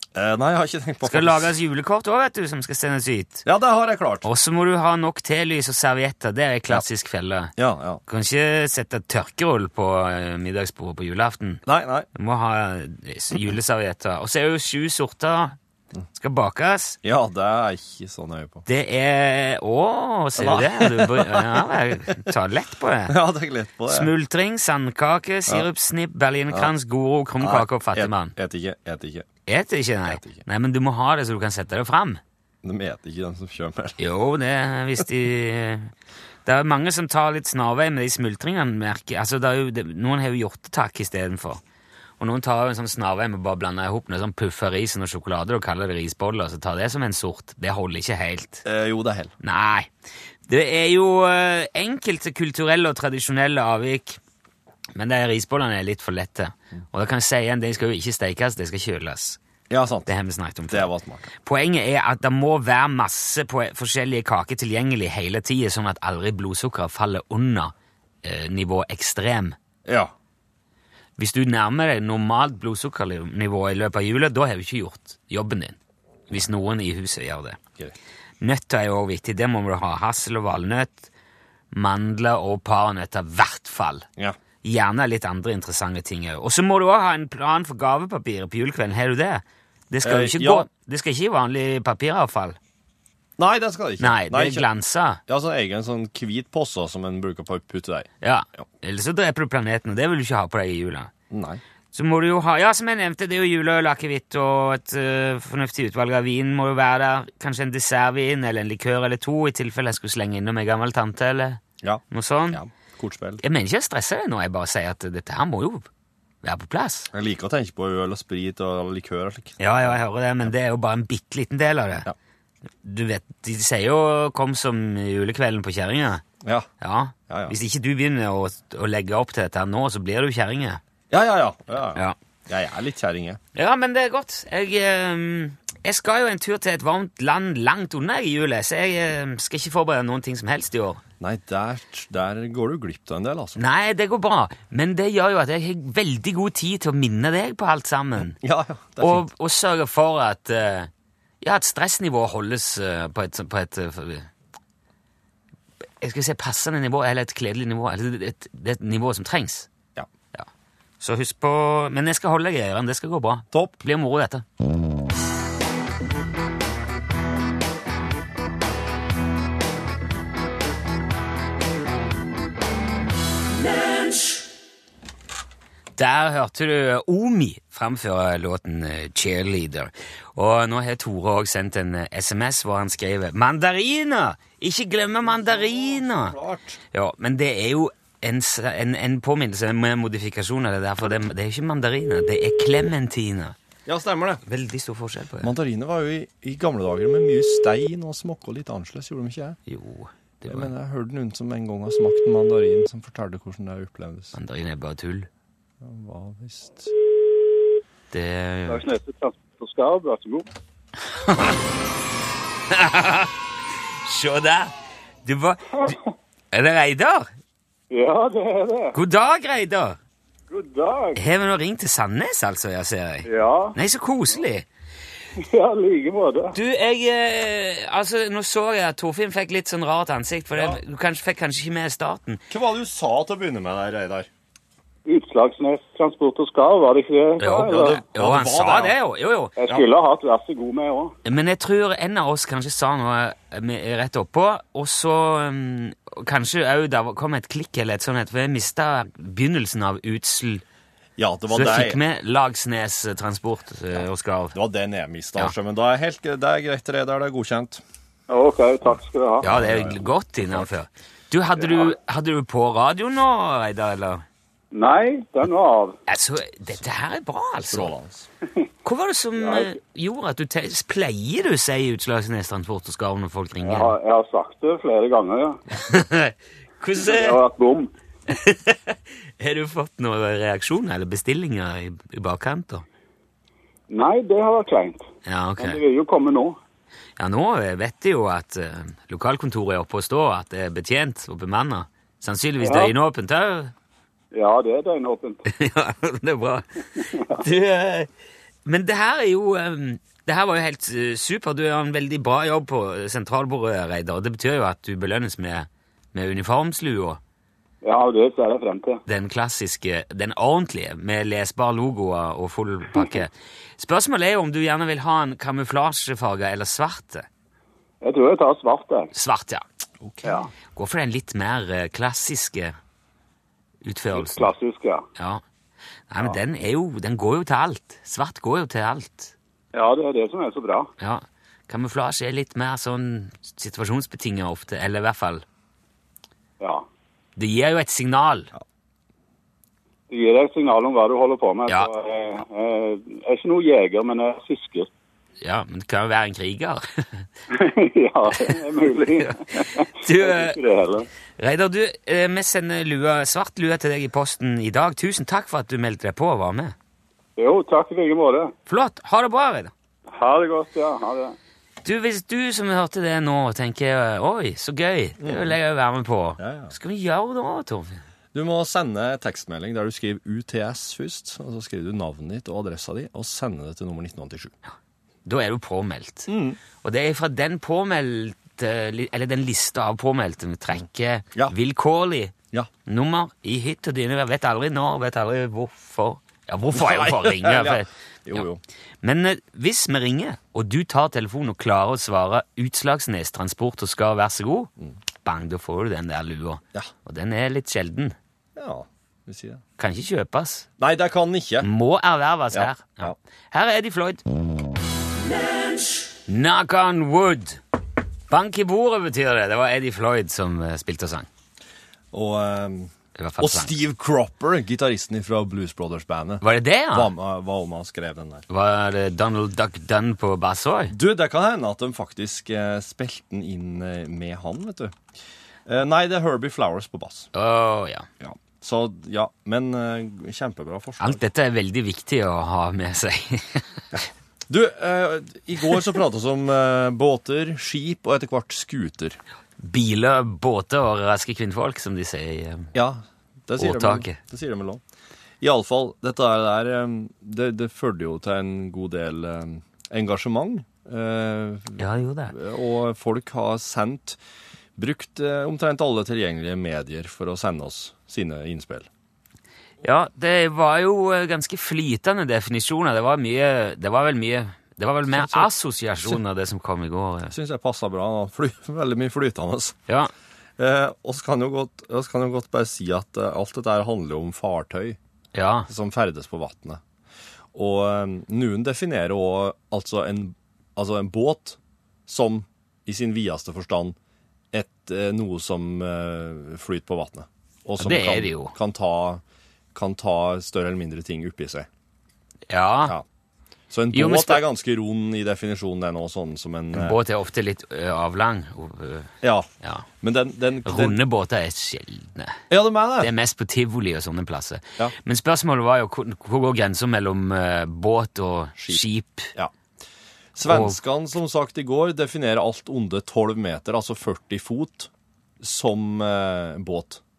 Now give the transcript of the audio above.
Eh, nei, jeg har ikke tenkt på Skal det faktisk. lages julekort òg, vet du, som skal sendes ut. Ja, det har jeg klart. Og så må du ha nok telys og servietter. Det er en klassisk felle. Ja, ja. Du kan ikke sette tørkerull på eh, middagsbordet på julaften. Nei, nei. Du må ha eh, juleservietter. Og så er det jo sju sorter. Skal bakes. Ja, det er jeg ikke så nøye på. Det er Å, ser du det? Du, bry- ja, jeg tar lett på det. Ja, det er lett på det. Smultring, sandkake, sirupsnipp, berlinerkrans, goro, krumkake og fattigmann. Et et ikke, et ikke. Et ikke, Et nei. ikke. Nei, Men du må ha det så du kan sette det fram. De et ikke, de som kommer. Jo, det er hvis de Det er mange som tar litt snarvei med de smultringene. merker jeg. Altså, det er jo, det, noen har jo hjortetak istedenfor. Og noen tar jo en sånn snarvei med bare blander ihop noe sånn puffa risen og sjokolade og kaller det risboller. Så tar det som en sort. Det holder ikke helt. Eh, jo, det er hell. Nei. Det er jo eh, enkelte kulturelle og tradisjonelle avvik, men de risbollene er litt for lette. Og da kan jeg si igjen, de skal jo ikke stekes, de skal kjøles. Ja, sant. Det har vi snakket om Det før. var smart. Poenget er at det må være masse på forskjellige kaker tilgjengelig hele tida, sånn at aldri blodsukkeret faller under eh, nivå ekstrem. Ja. Hvis du nærmer deg normalt blodsukkernivå i løpet av jula, da har du ikke gjort jobben din. Hvis noen i huset gjør det. Greit. Nøtter er jo også viktig. Det må du ha. Hassel og valnøtt, mandler og paranøtter, i hvert fall. Ja. Gjerne litt andre interessante ting òg. Og så må du òg ha en plan for gavepapiret på julekvelden. Har du det? Det skal jo Eh, ikke ja. gå Det skal ikke i vanlig papiravfall. Nei, det skal det ikke. Nei, det er ikke- glansa. Ja, sånn egen sånn hvit posse som en bruker på å putte deg. Ja. Ja. Eller så dreper du planeten, og det vil du ikke ha på deg i jula. Nei. Så må du jo ha Ja, som jeg nevnte, det er jo juleøl, akevitt og et eh, fornuftig utvalg av vin må jo være der. Kanskje en dessertvin eller en likør eller to, i tilfelle jeg skulle slenge innom ei gammel tante eller Ja. noe sånt. ja. Kortspill. Jeg mener ikke jeg stresser deg nå, jeg bare sier at dette her må jo være på plass. Jeg liker å tenke på øl og sprit og likør og slik. Ja, ja, jeg hører det, men det er jo bare en bitte liten del av det. Ja. Du vet, de sier jo 'kom som julekvelden på kjerringa'. Ja. Ja. Ja, ja. Hvis ikke du begynner å, å legge opp til dette her nå, så blir du kjerringe. Ja, ja, ja. ja, ja. Ja. Jeg er litt kjerring, jeg. ja, men det er godt. Jeg, eh, jeg skal jo en tur til et varmt land langt unna i juli, så jeg eh, skal ikke forberede noen ting som helst i år. Nei, der, der går du glipp av en del, altså. Nei, det går bra, men det gjør jo at jeg har veldig god tid til å minne deg på alt sammen. Ja, ja. Det er og, fint. og sørge for at, eh, ja, at stressnivået holdes eh, på et, på et eh, for- jeg skal si passende nivå, eller et kledelig nivå. Eller det- et, det er et nivå som trengs. Ja. Så husk på Men jeg skal holde deg i ørene. Det skal gå bra. Topp. Det blir moro, dette. Der hørte du Omi framføre låten eh, 'Cheerleader'. Og nå har Tore òg sendt en eh, SMS hvor han skriver 'Mandariner! Ikke glemme mandariner!' Ja, men det er jo en, s- en, en påminnelse med modifikasjoner, det der, for det, det er jo ikke mandariner, det er klementiner. Ja, stemmer det. Veldig stor forskjell på det. Mandariner var jo i, i gamle dager med mye stein og smakka litt annerledes, gjorde de ikke det? Jo, det Jeg var, mener, jeg hørte noen som en gang har smakt en mandarin, som fortalte hvordan det opplevdes. mandarin er bare tull. Det var visst Det Det er ikke nødt til transport og skarv, vær så god. Se der! Du var du, Er det Reidar? Ja, det er det. God dag, Reidar! God dag. Har vi nå ringt til Sandnes, altså, jeg ser jeg? Ja, Nei, så koselig. ja i like måte. Du, jeg eh, Altså, nå så jeg at Torfinn fikk litt sånn rart ansikt, for det, du kanskje, fikk kanskje ikke med starten. Hva var det du sa til å begynne med der, Reidar? Utslagsnes transport og skarv, var det ikke det? Jo, Eller? jo, det- jo han Ja, det sa var det, det, jo. Jo, jo. Jeg skulle ha hatt vær så god med òg. Men jeg tror en av oss kanskje sa noe eh, med- rett oppå, og så mm, Kanskje òg det kom et klikk eller et sånt, et, for jeg mista begynnelsen av utsel. Ja, det Så var jeg deg. fikk med Lagsnes eh, Transport eh, og Skarv. Det var den jeg mista, Ja. altså, men da er helt, gre- det er greit, Reidar. Det er godkjent. OK, takk skal du ha. Ja, det er godt innenfor. Du, hadde du, hadde du på radio nå, Reidar, eller? Nei, den var av. Altså, dette her er bra, altså. Strålende. Hva var det som eh, gjorde at du te Pleier du å si Utslagsnes Transport og Skarv når folk Jeg ringer? har, jeg har sagt det flere ganger, ja. Det Hvordan har vært bom. eh, Har du fått noen reaksjoner eller bestillinger i, i bakkant? da? Nei, det har vært kleint. Ja, ok. Men det vil jo komme nå. Ja, nå eh, vet de jo at eh, lokalkontoret er oppe og står, at det er betjent og bemannet. Sannsynligvis Ja. døgnåpent òg. Ja, det er døgnåpent. Ja, det er bra. Du, eh, men det her er jo eh, Det her var jo helt eh, super. Du gjør en veldig bra jobb på sentralbordet, Reidar. Det betyr jo at du belønnes med, med uniformslua. Ja, det ser jeg frem til. Den klassiske, den ordentlige, med lesbar logoer og full pakke. Spørsmålet er jo om du gjerne vil ha en kamuflasjefarge eller svart. Jeg tror jeg tar svart, jeg. Svart, ja. Ja. Gå for den litt mer eh, klassiske utførelsen. Klassisk, ja. Ja. Nei, men den er jo Den går jo til alt. Svart går jo til alt. Ja, det er det som er så bra. Ja, kamuflasje er litt mer sånn situasjonsbetinget ofte, eller i hvert fall. Ja. Det gir jo et signal. Det gir deg et signal om hva du holder på med. Ja. Så, eh, eh, jeg er ikke noen jeger, men jeg fisker. Ja, men det kan jo være en kriger. ja, det er mulig. Du, Jeg eh, synes ikke det heller. Reidar, du, eh, vi sender lua, svart lue til deg i posten i dag. Tusen takk for at du meldte deg på og var med. Jo, takk i like måte. Flott, ha det bra, Reidar. Ha det godt, ja. Ha det. Du, hvis du som hørte det nå tenker, eh, oi, så gøy, det vil jeg jo være med på. Mm. Ja, ja. Skal vi gjøre det også, Torfinn? Du må sende tekstmelding der du skriver UTS først, og så skriver du navnet ditt og adressa di, og sender det til nummer 1987. Da er du påmeldt. Mm. Og det er fra den påmeldte, eller den lista av påmeldte, vi trekker Ja. vilkårlig Ja. nummer i hytt og dyne. Jeg vet aldri når, vet aldri hvorfor. Ja, hvorfor er det for å ringe? Ja. For- Jo, jo. Men eh, hvis vi ringer, og du tar telefonen og klarer å svare Utslagsnes Transport og skal være så god, bang, da får du den der lua. Mm. Ja. Og den er litt sjelden. Ja, vi sier det. Kan ikke kjøpes. Nei, det kan den ikke. Må erverves Ja, her. Ja. ja. Her er Eddie Floyd. Knock on wood. Bank i bordet betyr det. Det var Eddie Floyd som eh, spilte og sang. Og, ehm, I hvert fall og sang. Steve Cropper, gitaristen fra Blues Brothers-bandet, Var det det, ja? var med var med og skrev den der. Var det Donald Duck Dunn på bass òg? Du, det kan hende at de faktisk eh, spilte den inn eh, med han, vet du. Eh, nei, det er Herbie Flowers på bass. Å ja. Ja. Så ja, men eh, kjempebra forslag. Alt dette er veldig viktig å ha med seg. Du, eh, i går så prata vi om eh, båter, skip og etter hvert skuter. Biler, båter og raske kvinnfolk, som de sier. eh, Ja, det sier, Og de, taket. det sier de vel òg. Iallfall, dette her der eh, det, det førte jo til en god del eh, engasjement. Eh, Ja, jo det. og folk har sendt Brukt eh, omtrent alle tilgjengelige medier for å sende oss sine innspill. Ja, det var jo eh, ganske flytende definisjoner. Det var mye Det var vel mye Det var vel mer assosiasjoner, det som kom i går. Syns jeg passer bra. da. Fly, veldig mye flytende. Ja. Eh, og så kan, jo godt- oss kan jo godt bare si at eh, alt dette her handler jo om fartøy. Ja. som ferdes på vannet. Og eh, noen definerer også altså en, altså en båt som i sin videste forstand et, eh, noe som eh, flyter på vannet. Og som det er kan, det jo. Kan, ta, kan ta større eller mindre ting oppi seg. Ja. Ja. Så en båt Ah. Jo, men spør- er ganske rund i definisjonen, den òg, sånn som en, eh, Båt er ofte litt ø, avlang. og, ø, Ja. Ja. Men den, den, den Runde båter er sjeldne. Ja, det er Det det. er mest på tivoli og sånne plasser. Ja. Men spørsmålet var jo hvor, hvor går grensa mellom ø, båt og Skip. skip? Ja. Svenskene, som sagt i går, definerer alt under 12 meter, altså 40 fot, som eh, båt.